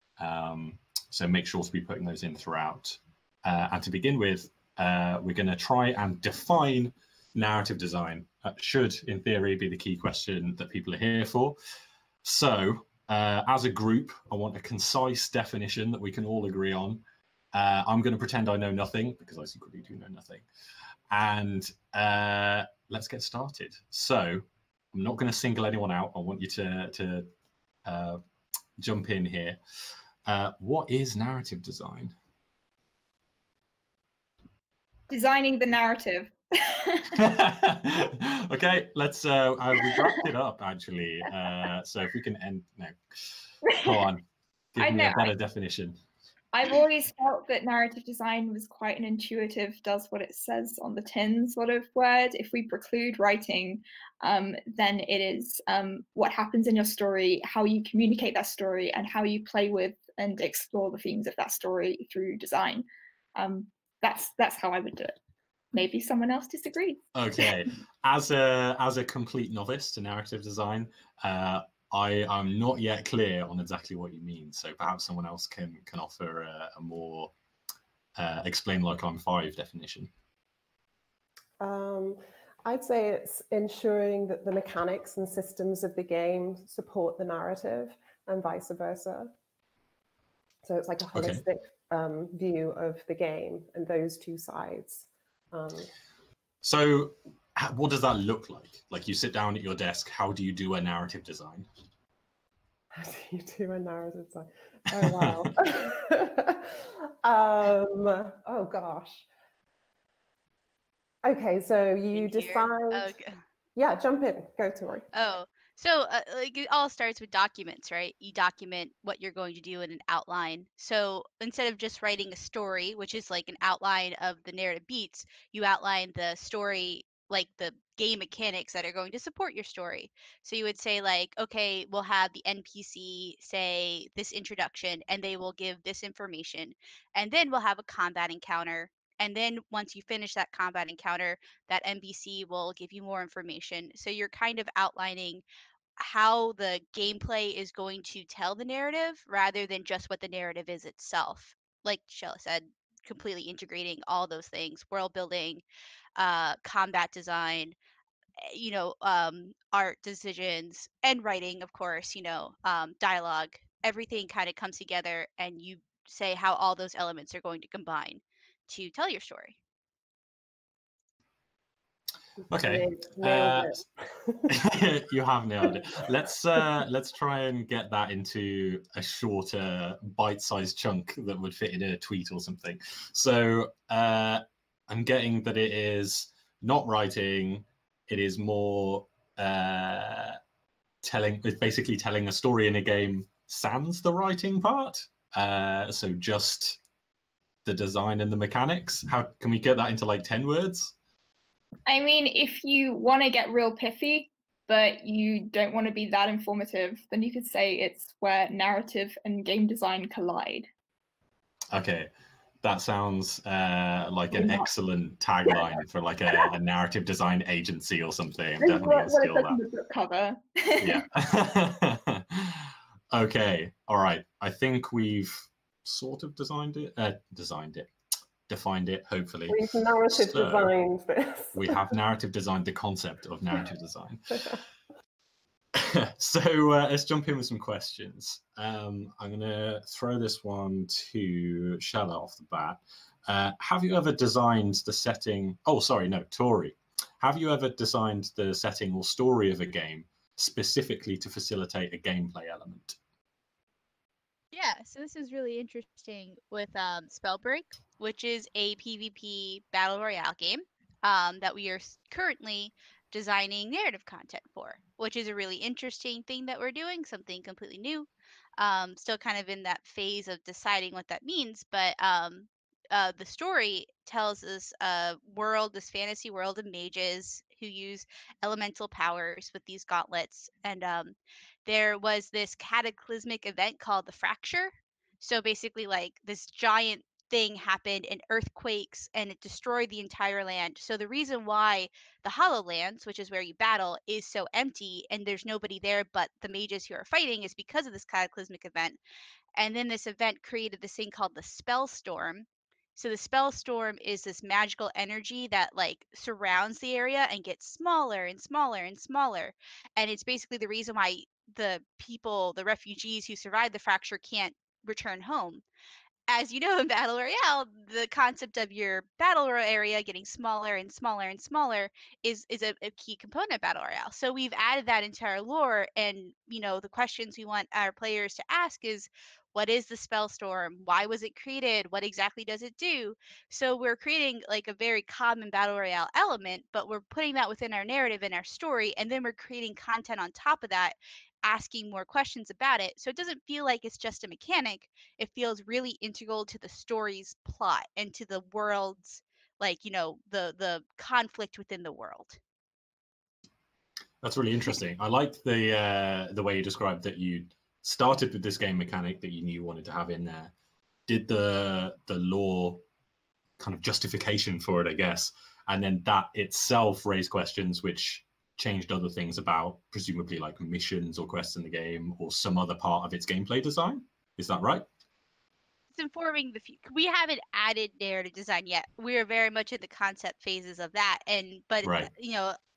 Um, so make sure to be putting those in throughout. Uh, and to begin with, uh, we're going to try and define narrative design. Should, in theory, be the key question that people are here for. So, uh, as a group, I want a concise definition that we can all agree on. Uh, I'm going to pretend I know nothing because I secretly do know nothing. And uh, let's get started. So, I'm not going to single anyone out. I want you to to uh, jump in here. Uh, what is narrative design? Designing the narrative. okay, let's. Uh, uh, we wrapped it up actually. Uh, so if we can end now, go on. Give I me know, a better I- definition. I've always felt that narrative design was quite an intuitive, does what it says on the tin sort of word. If we preclude writing, um, then it is um, what happens in your story, how you communicate that story, and how you play with and explore the themes of that story through design. Um, that's that's how I would do it. Maybe someone else disagrees. Okay, as a as a complete novice to narrative design, uh, I am not yet clear on exactly what you mean. So perhaps someone else can can offer a, a more uh, explain like I'm five definition. Um, I'd say it's ensuring that the mechanics and systems of the game support the narrative and vice versa. So it's like a Okay. holistic um, view of the game and those two sides. Um, So h- what does that look like? Like you sit down at your desk, how do you do a narrative design? how do you do a narrative design? Oh wow. um, oh gosh. Okay, so you in here. decide. Okay. Yeah, jump in. Go, to Tori. Oh, So, uh, like, it all starts with documents, right? You document what you're going to do in an outline. So, instead of just writing a story, which is like an outline of the narrative beats, you outline the story, like the game mechanics that are going to support your story. So, you would say, like, okay, we'll have the NPC say this introduction, and they will give this information. And then we'll have a combat encounter. And then once you finish that combat encounter, that NPC will give you more information. So, you're kind of outlining how the gameplay is going to tell the narrative rather than just what the narrative is itself. Like Chella said, completely integrating all those things world building, uh, combat design, eh, you know, um, art decisions, and writing, of course, you know, um, dialogue. Everything kind of comes together, and you say how all those elements are going to combine to tell your story. Okay. Uh, you have nailed it. Let's uh, let's try and get that into a shorter, bite-sized chunk that would fit in a tweet or something. So uh, I'm getting that it is not writing. It is more uh, telling. It's basically telling a story in a game. Sans the writing part. Uh, so just the design and the mechanics. How can we get that into like ten words? I mean, if you want to get real pithy, but you don't want to be that informative, then you could say it's where narrative and game design collide. Okay, that sounds uh, like an excellent tagline for like a, a narrative design agency or something. I'm This definitely what, what steal that. the book cover. Yeah. okay. All right. I think we've sort of designed it. Uh, designed it. Defined it. Hopefully, We've narrative So, designed this. we have narrative designed the concept of narrative design. so uh, let's jump in with some questions. Um, I'm going to throw this one to Chella off the bat. Uh, have you ever designed the setting? Oh, sorry, no, Tori. Have you ever designed the setting or story of a game specifically to facilitate a gameplay element? Yeah, so this is really interesting with um, Spellbreak, which is a PvP battle royale game um, that we are currently designing narrative content for, which is a really interesting thing that we're doing, something completely new. Um, still kind of in that phase of deciding what that means, but um, uh, the story tells us a world, this fantasy world of mages who use elemental powers with these gauntlets, and um, there was this cataclysmic event called the fracture. So basically, like this giant thing happened and earthquakes and it destroyed the entire land. So the reason why the Hollow Lands, which is where you battle, is so empty and there's nobody there but the mages who are fighting is because of this cataclysmic event. And then this event created this thing called the spell storm. So the spell storm is this magical energy that like surrounds the area and gets smaller and smaller and smaller. And it's basically the reason why the people, the refugees who survived the fracture can't return home. As you know in Battle Royale, the concept of your battle royale area getting smaller and smaller and smaller is is a, a key component of Battle Royale. So we've added that into our lore and you know the questions we want our players to ask is what is the spell storm? Why was it created? What exactly does it do? So we're creating like a very common battle royale element, but we're putting that within our narrative and our story, and then we're creating content on top of that, asking more questions about it. So it doesn't feel like it's just a mechanic. It feels really integral to the story's plot and to the world's like, you know, the the conflict within the world. That's really interesting. I like the uh, the way you described that you started with this game mechanic that you knew you wanted to have in there. Did the the lore kind of justification for it, I guess, and then that itself raised questions which changed other things about presumably like missions or quests in the game or some other part of its gameplay design. Is that right? It's informing the future. We haven't added narrative design yet. We are very much in the concept phases of that, and but Right. you know,